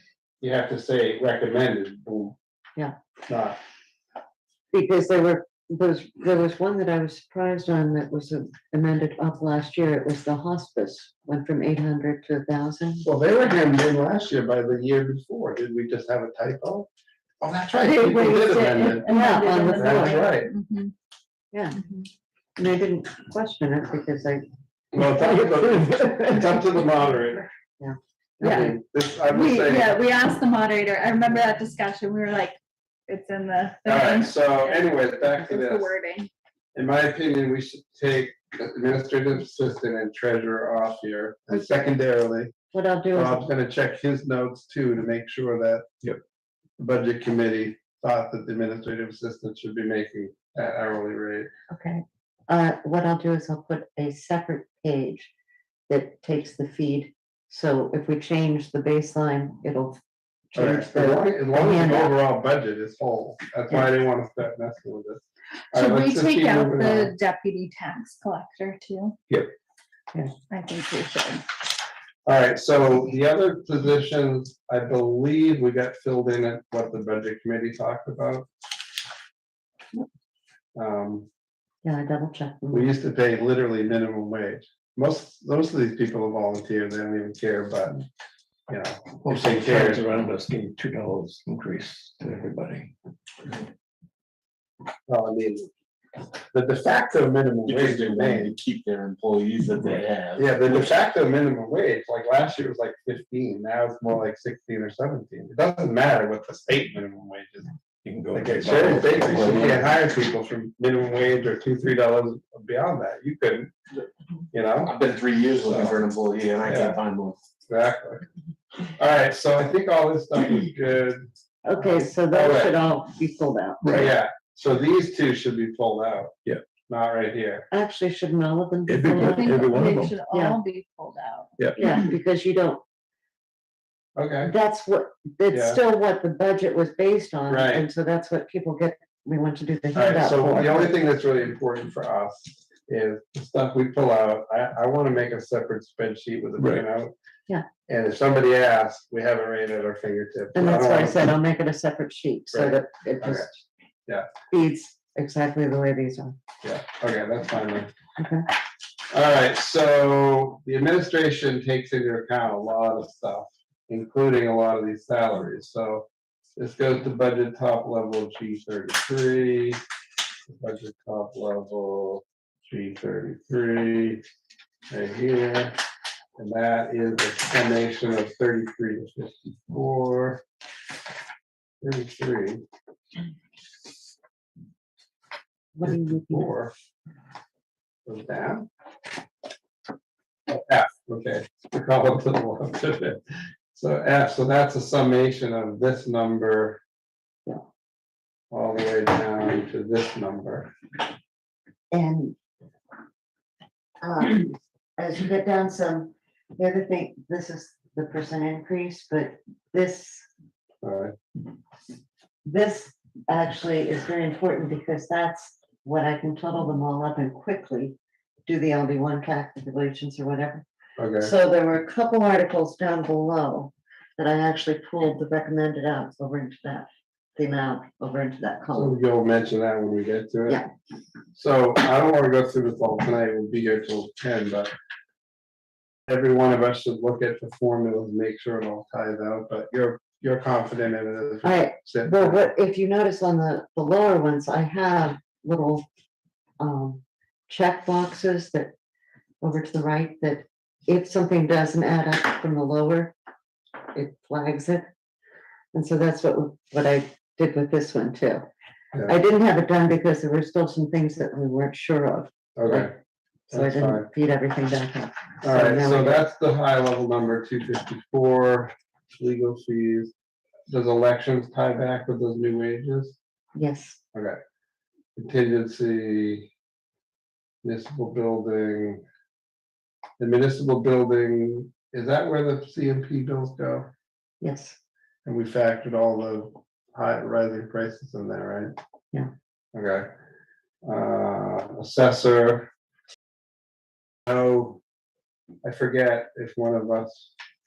You have to say recommended, Uh, boom. Yeah. Not, Because there were, there was, there was one that I was surprised on that was amended up last year. It was the hospice, went from eight hundred to thousand. well, they were hammered in last year by the year before. Did we just have a typo? Oh, that's right. They- people they did said- amend it. Yeah, on the That's floor, right. Mhm, yeah. mhm. And I didn't question it because I, Well, it's up to the- it's up to the moderator. Yeah. I mean, This, I'm just We, saying. yeah, we asked the moderator, I remember that discussion, we were like, it's in the. All right, thing, so anyways, back it's to the this. wording. In my opinion, we should take administrative assistant and treasurer off here. And secondarily, what I'll do is, Bob's gonna check his notes too to make sure that. Yep. the Budget committee thought that the administrative assistant should be making that hourly rate. okay, uh, what I'll do is I'll put a separate page that takes the feed. So if we change the baseline, it'll All right, change As long the, as long as the Yeah. overall budget is whole, that's why I didn't wanna start messing with this. All right, Should let's we just take keep out moving the deputy tax collector too? Yep. Yeah. I think we should. on. All right, so the other positions, I believe we got filled in at what the budget committee talked about. Um, yeah, I double checked. We used to pay literally minimum wage. Most, most of these people are volunteers, they don't even care, but, you know, Most of the towns around us gave two dollars increase to everybody. well, I mean, the de facto minimum Because wage they wanted remained. to keep their employees that they have. Yeah, the de facto minimum wage, like last year was like fifteen, now it's more like sixteen or seventeen. It doesn't matter what the state minimum wage is. You can go. Like at Sharon State, you can't hire people from minimum wage or two, three dollars beyond that. You couldn't, you know? I've been three years looking for an employee and I Yeah. can't find one. Exactly. All right, so I think all this stuff is good. Okay, so that Alright. should all be pulled out. Right, Right. yeah, so these two should be pulled out. Yeah. Not right here. Actually, shouldn't all of them be It'd be pulled I out? think Every one of they them. should Yeah. all be pulled out. Yeah, because you don't, Okay, that's what, Yeah. that's still what the budget was based on. Right. And so that's what people get, we want to do the all right, handout so the only for. thing that's really important for us is the stuff we pull out. I, I wanna make a separate spreadsheet with a Right. printout. Yeah. And if somebody asks, we have it right at our fingertips. And I that's don't why I wanna- said I'll make it a separate sheet so Right. that it Okay. just Yeah. feeds exactly the way these are. Yeah, okay, that's fine then. Okay. All right, so the administration takes into account a lot of stuff, including a lot of these salaries, so. This goes to budget top level G thirty-three, budget top level G thirty-three, right here. And that is a summation of thirty-three to fifty-four. Thirty-three, What are you looking at? four. Goes down. Oh, F, okay, I call it to the left of it. So F, so that's a summation of this number. Yeah. All the way down to this number. And um, as you get down some, the other thing, this is the percent increase, but this Alright, this actually is very important because that's what I can total them all up and quickly do the LD one calculations or whatever. okay, So there were a couple articles down below that I actually pulled the recommended out over into that, the amount over into that column. so you'll mention that when we get to it. Yeah. So I don't wanna go through this all tonight, we'll be here till ten, but. Every one of us should look at the formulas, make sure it all ties out, but you're, you're confident in it. as we I, sit well, down. what, if you notice on the, the lower ones, I have little, um, check boxes that over to the right that if something doesn't add up from the lower, it flags it. And so that's what, what I did with this one too. Yeah. I didn't have it done because there were still some things that we weren't sure of, Okay, so I That's didn't feed everything back up. all right, now so we- that's the high level number, two fifty-four, legal fees. Does elections tie back with those new wages? Yes, Okay. Contingency. Municipal building. The municipal building, is that where the CMP bills go? yes, And we factored all the high rising prices in there, right? Yeah. Okay. Uh, assessor. Oh, I forget if one of us,